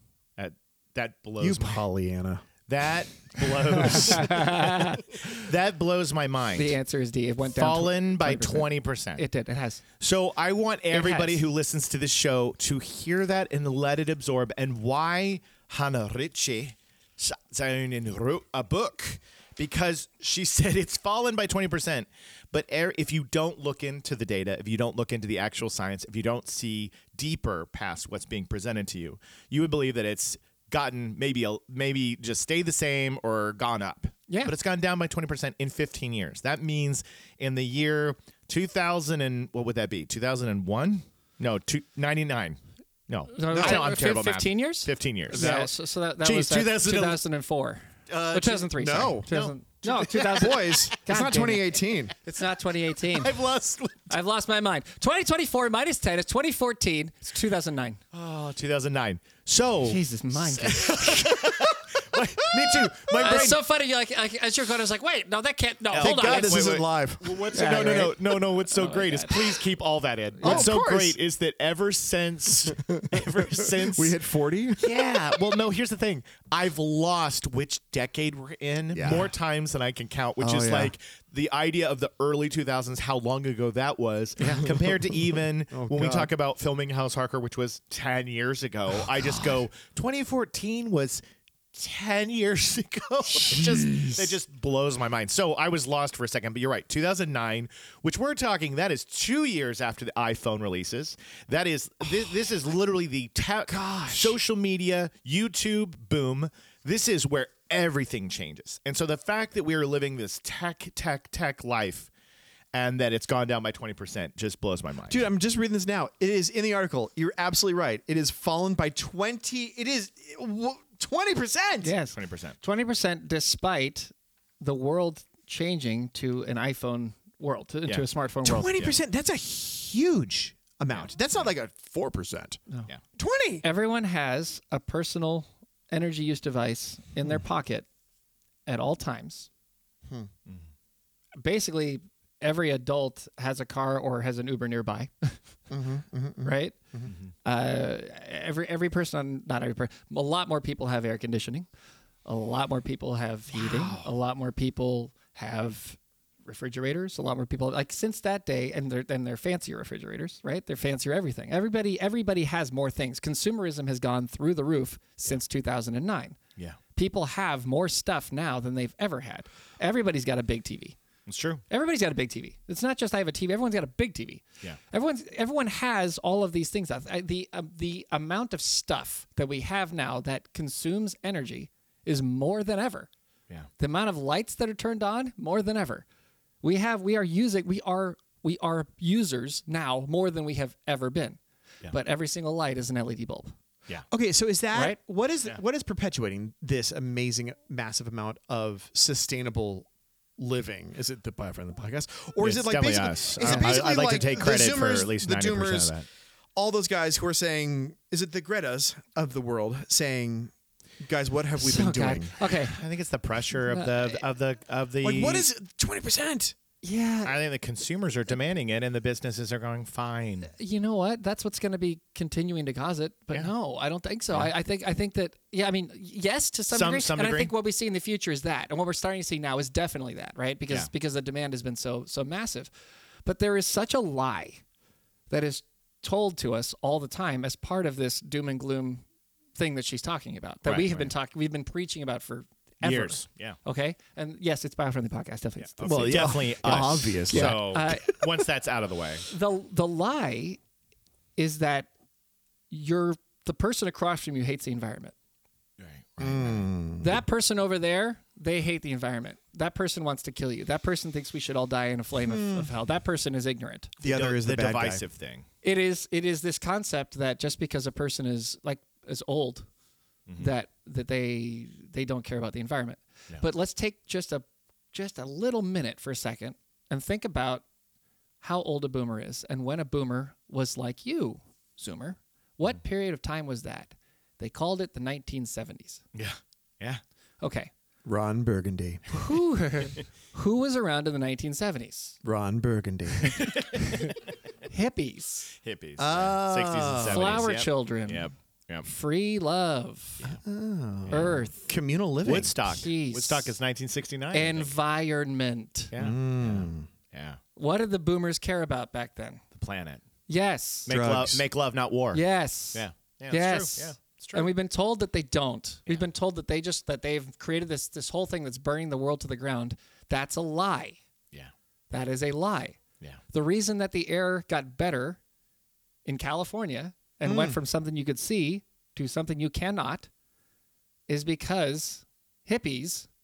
that that blows you, my- Pollyanna. that blows that blows my mind The answer is D. It went down. tw- fallen by 20%, It did. It has. So I want everybody has. who listens to this show to hear that and let it absorb. And why Hannah Ritchie sat down and wrote a book because she said it's fallen by 20%. But er- if you don't look into the data, if you don't look into the actual science, if you don't see deeper past what's being presented to you, you would believe that it's gotten maybe a, maybe just stayed the same or gone up. Yeah. But it's gone down by 20% in 15 years. That means in the year 2000 and what would that be? 2001? No, two, 99. No. No, no, fif- I'm terrible at math. 15 years? 15 years. yeah. So, so that, that Geez, was that 2000 2004. Uh, 2003. no, sorry. no. 2000 no, 2000. Boys, it's God not damn it. 2018. It's not 2018. I've lost. I've lost my mind. 2024 minus 10 is 2014. It's 2009. Oh, 2009. So, Jesus, mind. me too. My brain. It's Uh, so funny. You're like, like, as you're going, I was like, wait, no, that can't. No, hold Thank on. God that's- This Wait, isn't wait. live. Well, what's no, no, no, no, no. Oh, What's so great is please keep all that in. what's so of course. great is that ever since, ever since We hit 40. Yeah. Well, no, here's the thing. I've lost which decade we're in Yeah. more times than I can count, which Oh, is yeah. like the idea of the early 2000s, how long ago that was, compared to even when we Oh, God. Oh, talk about filming House Harker, which was 10 years ago. I just go, 2014 was. 10 years ago it just it just blows my mind so i was lost for a second but you're right 2009 which we're talking that is two years after the iphone releases that is Oh, this, this is literally the ta- social media youtube boom this is where everything changes and so the fact that we are living this tech tech tech life and that it's gone down by 20% just blows my mind Dude, I'm just reading this now. It is in the article. You're absolutely right. It is fallen by 20. It is twenty percent. Yes. 20% 20% despite the world changing to an iPhone world, to, to a smartphone world. Twenty percent. That's a huge amount. That's not like a four percent. yeah Twenty. Everyone has a personal energy use device in their pocket at all times. Basically, every adult has a car or has an Uber nearby, right? Uh, every every person, not every person, a lot more people have air conditioning. A lot more people have heating. A lot more people have refrigerators. A lot more people like since that day, and they're and they're fancier refrigerators, right? They're fancier everything. Everybody everybody has more things. Consumerism has gone through the roof since 2009. yeah People have more stuff now than they've ever had. Everybody's got a big TV. it's true Everybody's got a big TV. It's not just I have a TV. Everyone's got a big TV. Yeah. Everyone's everyone has all of these things. I- The um, the amount of stuff that we have now that consumes energy is more than ever. Yeah. The amount of lights that are turned on more than ever. We have we are using we are we are users now more than we have ever been. But every single light is an LED bulb. yeah Okay, so is that Right? what is what is perpetuating this amazing, massive amount of sustainable living? Is it the Biofriend the podcast, or is It's it like definitely basically? us. Is Um, it I- basically I'd like to like take the credit for Zoomers, at least the 90% of Doomers, that. all those guys who are saying, is it the Greta's of the world saying, guys, what have we Oh, been God. doing? Okay. I think it's the pressure of the of the of the. Like, what is it? 20%? Yeah. I think the consumers are demanding it, and the businesses are going fine. you know what? That's what's going to be continuing to cause it. But Yeah. no, I don't think so. I, I think I think that yeah. I mean, yes, to some, Some- degree. some and I degree. think what we see in the future is that, and what we're starting to see now is definitely that, right? Because Yeah. because the demand has been so so massive, but there is such a lie that is told to us all the time as part of this doom and gloom thing that she's talking about that Right, we have right. been talking we've been preaching about for ever. Years, yeah. Okay, and yes, it's biofriendly podcast. Definitely, it's- Well, definitely us. obviously. So Yeah. once that's out of the way, the the lie is that you're the person across from you hates the environment. That person over there, they hate the environment. That person wants to kill you. That person thinks we should all die in a flame of, of hell. That person is ignorant. The other is the, bad guy. divisive thing. It is it is this concept that just because a person is like is old, Mm-hmm. that that they they don't care about the environment. But let's take just a just a little minute for a second and think about how old a boomer is and when a boomer was like you, Zoomer. What Mm-hmm. period of time was that? They called it the 1970s. Yeah, yeah. Okay. Ron Burgundy. Who, who was around in the 1970s? Ron Burgundy. Hippies, Hippies, Oh. sixties and seventies. Uh, flower yep. children, Yep, yep. free love, earth, Oh. Communal living. Woodstock. Jeez. Woodstock is nineteen Mm-hmm. sixty nine. environment. yeah, Mm. yeah, yeah. What did the boomers care about back then? The planet. Yes. Make Drugs. love, make love, not war. Yes. yeah, yeah. it's yes. true. Yeah, it's true. And we've been told that they don't. We've been told that they just that they've created this this whole thing that's burning the world to the ground. That's a lie. yeah, That is a lie. yeah. The reason that the air got better in California and went from something you could see to something you cannot is because hippies